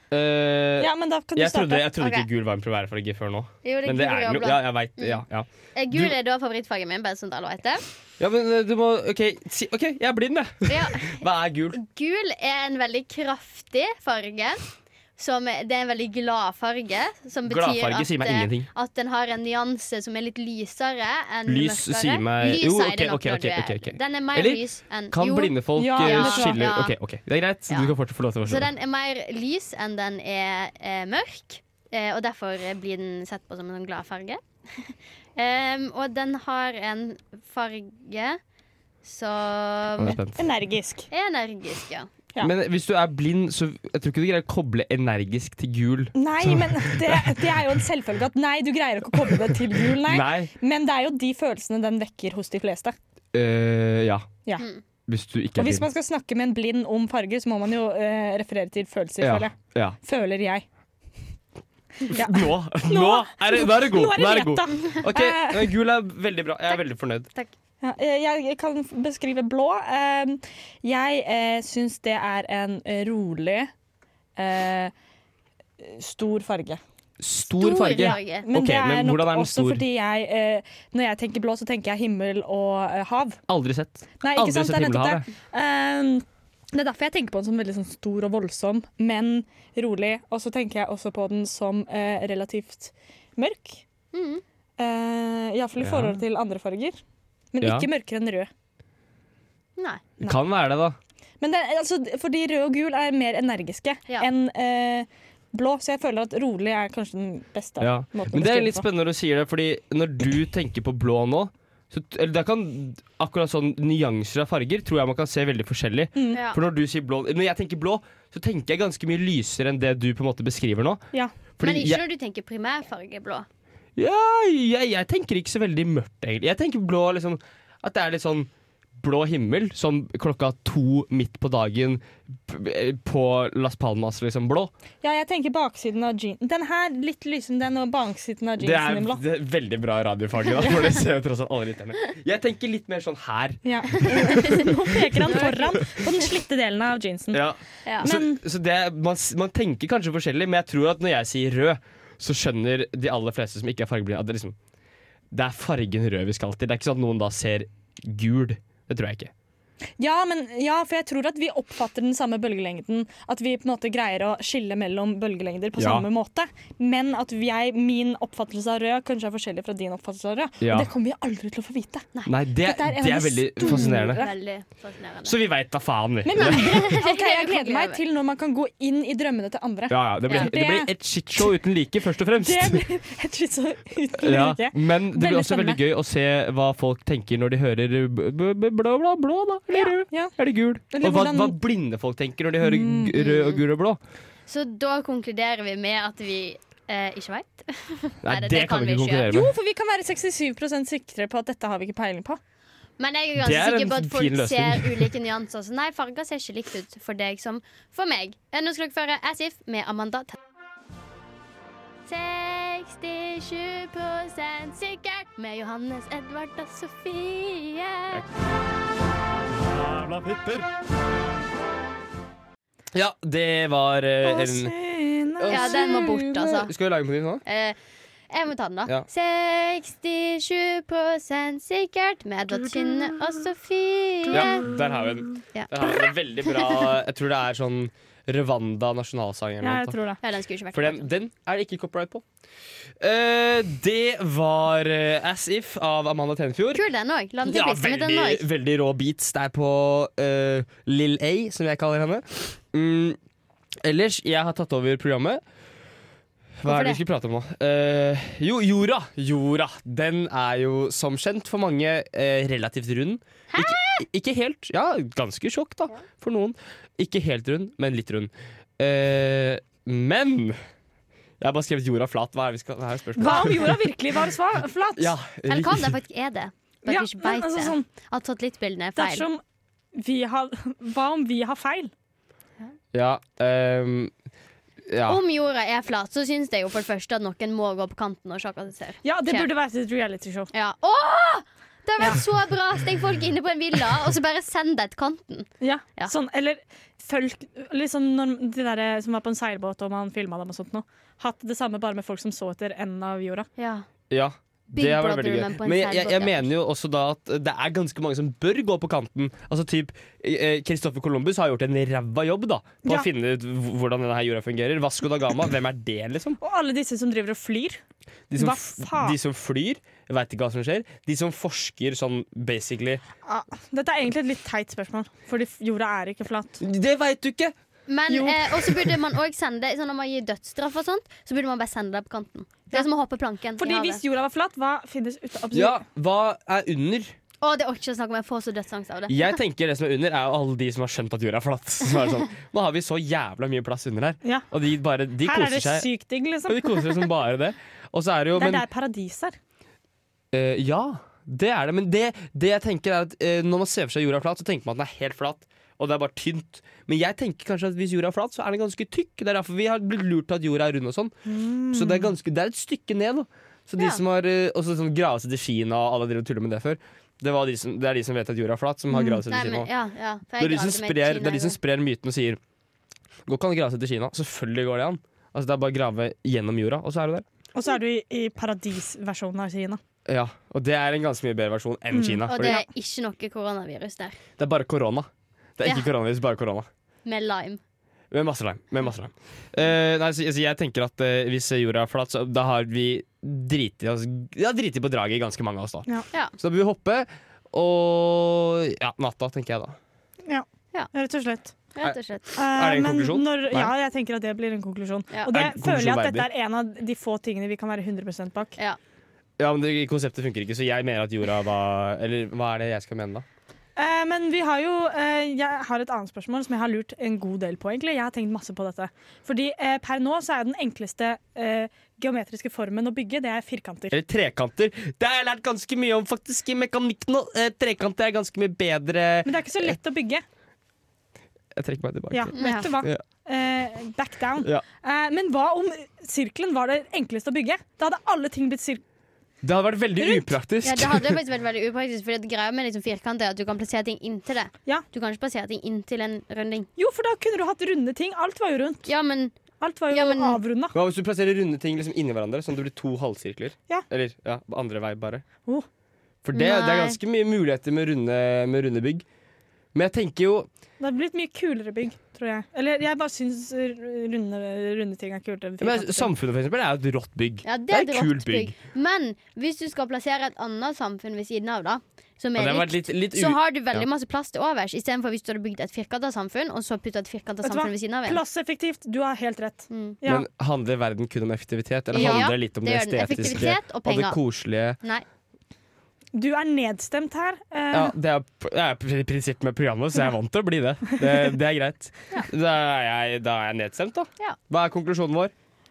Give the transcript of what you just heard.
Eh, Ja, men da kan du jeg trodde, starte. jeg trodde Ok. ikke gul var en primærfarge før nå. Jo, det er Men det er gul den og jo. blå. Ja, jeg vet, ja, ja. Eh, Gul Du- er da favorittfargen min, bare sånn at alle vet det. ja, men eh, du må OK, si, ok, jeg er blind, jeg. Ja. Hva er gul? Gul er en veldig kraftig farge. Som, det er en veldig glad farge. Som betyr Gladfarge at, sier meg eh, ingenting. At den har en nyanse som er litt lysere enn Lys mørkere. sier meg- Lys Jo, er det ok, nok ok, når du ok, er- ok, ok. Den er mer Eller lys enn Kan jo, blinde folk Ja, eh, ja, skille ja. OK, ok, det er greit. Ja. Du kan fortsatt få lov til å Så forstå. den er mer lys enn den er eh, mørk. Eh, og derfor eh, blir den sett på som en sånn glad farge. Em, og den har en farge som Jeg er spent. Energisk. er energisk, ja. Ja. Men hvis du er blind, så jeg tror ikke du greier å koble energisk til gul. Nei, men det, det er jo en selvfølge at nei, du greier ikke å koble det til gul, nei. Nei. Men det er jo de følelsene den vekker hos de fleste. Eh, ja. Ja. Mm. Hvis du ikke Og er hvis blind. man skal snakke med en blind om farger, så må man jo eh, referere til følelser, Ja, føler jeg. ja. Føler jeg. Ja. Nå, nå, er det, nå er det god. Nå er det god. lett, da. Ok, eh, Gul er veldig bra. Jeg er veldig fornøyd. Ja, eh, jeg kan f- beskrive blå. Eh, Jeg eh, syns det er en eh, rolig, eh, stor farge. Stor farge. Men Ok, det er men nok hvordan er den også stor? fordi jeg eh, Når jeg tenker blå, så tenker jeg himmel og eh, hav. Aldri sett. Nei, Aldri ikke sant? Det sett er nettopp himmelhavet. det. Ehm, det er derfor jeg tenker på den som veldig sånn stor og voldsom, men rolig. Og så tenker jeg også på den som eh, relativt mørk. Mm. Uh, Iallfall i Ja. forhold til andre farger. Men Ja. ikke mørkere enn rød. Nei. Nei. Kan være det, da. Men det, er- altså, fordi rød og gul er mer energiske Ja. enn eh, blå, så jeg føler at rolig er kanskje den beste Ja. måten Men det er beskrive litt på. spennende når du sier det, Fordi når du tenker på blå nå så, t- eller der kan Akkurat sånn nyanser av farger tror jeg man kan se veldig forskjellig. Ja. For når du sier blå Når jeg tenker blå, så tenker jeg ganske mye lysere enn det du på en måte beskriver nå. Ja. Fordi Men ikke jeg, når du tenker primærfarge blå. jeg, jeg tenker ikke så veldig mørkt, egentlig. Jeg tenker blå liksom At det er litt sånn blå himmel, sånn klokka to midt på dagen p- eh, på Las Palmas, liksom. Blå. Ja, jeg tenker baksiden av jean. Den her litt lysere enn den, og baksiden av Det er, jeansen i blå. det er veldig bra radiofaglig, da, for det ser jo tross alt alle lytterne. Jeg tenker litt mer sånn her. Ja. Nå peker han foran på den slitte delen av jeansen. Ja. Ja. Så, Men- Altså, så det, man, s- man tenker kanskje forskjellig, men jeg tror at når jeg sier rød, så skjønner de aller fleste som ikke er fargeblinde, at det, liksom, det er fargen rød vi skal til. Det er ikke sånn at noen da ser gul. Det tror jeg ikke. Ja, men, ja, for jeg tror at vi oppfatter den samme bølgelengden. At vi på en måte greier å skille mellom bølgelengder på Ja. samme måte. Men at jeg, min oppfattelse av rød kanskje er forskjellig fra din oppfattelse av rød. Ja. Og det kommer vi aldri til å få vite. Nei, det, Dette er en av det er de veldig store- fascinerende. Veldig fascinerende. Så vi veit da faen, vi. Men andre, Jeg ok, jeg gleder meg gleder. til når man kan gå inn i drømmene til andre. Ja, ja, det blir, Ja. det blir et shitshow uten like, først og fremst. Det blir et litt så uten Ja, like. men det blir Veldig også veldig gøy å se hva folk tenker når de hører b- b- b- blå, blå, blå, da. Eller rød. Ja. Er det gul? Eller og hva, hvordan- Mm. hva blinde folk tenker når de hører g- rød og gul og blå? Så, da konkluderer vi med at vi eh, ikke veit. Nei, det, det- det kan vi ikke konkurrere Jo, med. for vi kan være 67 sikre på at dette har vi ikke peiling på. Men jeg er Det ganske er en sikker på at fin folk løsning. ser ulike nyanser. Så nei, farger ser ikke likt ut for deg som for meg. Eh, Nå skal dere føre As If med Amanda T- 67 sikkert med Johannes, Edvard og Sofie. Jævla pipper. Ja, det var eh, en Ja, den var borte, altså. Skal vi lage på nytt nå? Eh, jeg må ta den, Ja. da. 67 sikkert med Edvard Kynne og Sofie. Ja, der har vi den. Ja. Der har vi den veldig bra Jeg tror det er sånn Rwanda nasjonalsang eller Ja, noe. jeg tror det. Ja, den skulle ikke vært For den, den er det ikke copyright på. Eh, det var eh, As If av Amanda Tenfjord. Kul, den òg. Ja, Landtepiste med den veldig, òg. veldig rå beats der på eh, Lill A, som jeg kaller henne. Mm, ellers, jeg har tatt over programmet. Hva Hvorfor er det vi det? skulle prate om nå? Eh, jo, jorda. Jorda. Den er jo som kjent for mange eh, relativt rund. Ikke, ikke helt. Ja, ganske sjokk, da, for noen. Ikke helt rund, men litt rund. Eh, men Jeg har bare skrevet 'jorda flat'. Hva er, det vi skal, hva er spørsmålet? Hva om jorda virkelig var sva- flat? Ja, Eller hva om den faktisk er det? Bare Ja, vi ikke men vet altså det. sånn, At satellittbildene er feil. dersom vi har Hva om vi har feil? ja, ehm, ja. Om jorda er flat, så syns jeg jo for det første at noen må gå på kanten og se hva de ser. Ja, det Skjer. burde vært et realityshow. Ja. Åh! Det har vært så bra! Steng folk inne på en villa, og så bare send deg til kanten. Ja. Ja. Sånn, eller folk liksom når De der som var på en seilbåt og man filma dem og sånt noe. Hatt det samme bare med folk som så etter enden av jorda. Ja. Ja, Big det har vært Brother, veldig gøy. men på en Men jeg, jeg, jeg seilbåt, ja. mener jo også da at det er ganske mange som bør gå på kanten. Altså typ eh, Christopher Columbus har gjort en ræva jobb da på Ja. å finne ut h- hvordan denne her jorda fungerer. Vasco da Gama, hvem er det, liksom? Og alle disse som driver og flyr. De som, Hva f- faen? de som flyr, veit ikke hva som skjer. De som forsker sånn basically Dette er egentlig et litt teit spørsmål, fordi f- jorda er ikke flat. Det veit du ikke! Men, Jo. eh, og så burde man òg sende sånn Når man gir dødsstraff og sånt, så burde man bare sende deg på kanten. Det er som å hoppe planken. Fordi i havet. hvis jorda var flat, hva finnes ute Ja, hva er under? Å, det orker jeg ikke å snakke om. Jeg får så dødsangst av det. Jeg tenker det som er under, er jo alle de som har skjønt at jorda er flat. Som er sånn, Nå har vi så jævla mye plass under her. Ja. Og de bare De Her er koser det seg. sykt digg, Ja, liksom. De koser seg som bare det. Og så er det jo Det er men, der paradis er. Eh, ja. Det er det, men det, det jeg tenker er at eh, når man ser for seg jorda flat, så tenker man at den er helt flat. Og det er bare tynt. Men jeg tenker kanskje at hvis jorda er flat, så er den ganske tykk. Det er derfor vi har blitt lurt til at jorda er rund og sånn. Så det er, ganske, det er et stykke ned. Da. Så de Mm. Ja. som har eh, også sånn gravet seg til Kina, og alle driver og tuller med det før, det, var de som, det er de som vet at jorda er flat, som har gravet seg Mm. Nei, til Kina. men, ja, ja, for Det jeg er, de som gravde meg i sprer, det Kina er i de som går. sprer myten og sier Går ikke an å grave seg til Kina? Selvfølgelig går det an. Altså Det er bare å grave gjennom jorda, og så er du der. Og så er du i, i paradisversjonen av Kina. Ja, Og det er en ganske mye bedre versjon enn Mm, Kina. Og fordi det er ikke noe koronavirus der. det er bare korona. Det er ikke Ja. koronavirus, bare korona. Med lime. Med masse lime. Med masse lime. Eh, nei, så, så jeg tenker at eh, hvis jorda er flat, så da har vi driti oss Ja, driti på draget, ganske mange av oss, da. Ja. Ja. Så da bør vi hoppe. Og ja, natta, tenker jeg da. Rett og slett. Rett og slett. Eh, det en men konklusjon? Når, Nei. ja, jeg tenker at det blir en konklusjon. Ja. Og det Er det en føler jeg at konklusjon dette er en av de få tingene vi kan være 100 bak. Ja. Ja, men det, Konseptet funker ikke, så jeg mener at jorda var Eller hva er det jeg skal mene, da? Eh, men vi har jo eh, Jeg har et annet spørsmål som jeg har lurt en god del på, egentlig. Jeg har tenkt masse på dette. Fordi eh, per nå så er den enkleste eh, geometriske formen å bygge, det er firkanter. Eller trekanter. Det har jeg lært ganske mye om faktisk i mekanikk nå. Eh, trekanter er ganske mye bedre Men det er ikke så lett å bygge. Jeg trekker meg tilbake. Ja, vet du hva? Ja. Eh, back down. Ja. Eh, men hva om sirkelen var det enkleste å bygge? Da hadde alle ting blitt sirkel... Det hadde vært veldig upraktisk. Ja, det hadde faktisk vært veldig upraktisk, Fordi at greia med liksom firkant er at du kan plassere ting inntil det. Ja. Du kan ikke plassere ting inntil en runding. Jo, for da kunne du hatt runde ting. Alt var jo rundt. Ja, men Alt var jo Ja, men- avrunda. Hva hvis du plasserer runde ting liksom inni hverandre, sånn at det blir to halvsirkler? Ja. Eller ja, andre vei, bare. Oh. For det, det er Nei. ganske mye muligheter med runde, med runde bygg. Men jeg tenker jo Det hadde blitt mye kulere bygg, tror jeg. Eller jeg bare syns eh, runde, runde ting er kulere. enn men firkanter. Samfunnet, for eksempel, er jo et rått bygg. ja, det, et er et kult rått bygg. Men hvis du skal plassere et annet samfunn ved siden av, da, som Ja, det er har vært likt, litt, litt så u- har du ja. veldig masse plass til overs, istedenfor hvis du hadde bygd et firkanta samfunn, og så putta et firkanta Vet du hva? samfunn ved siden av en. Plasseffektivt. Du har helt rett. Mm. Ja. Men handler verden kun om effektivitet, eller Ja, handler det litt om det, Det gjør den. estetiske Effektivitet og og det penger. koselige? Nei. Du er nedstemt her. Eh, Ja, det er, det er pr- prinsippet med programmet, så jeg er vant til å bli det. Det, det er greit. Da, er jeg, da er jeg nedstemt, da. Ja. Hva er konklusjonen vår?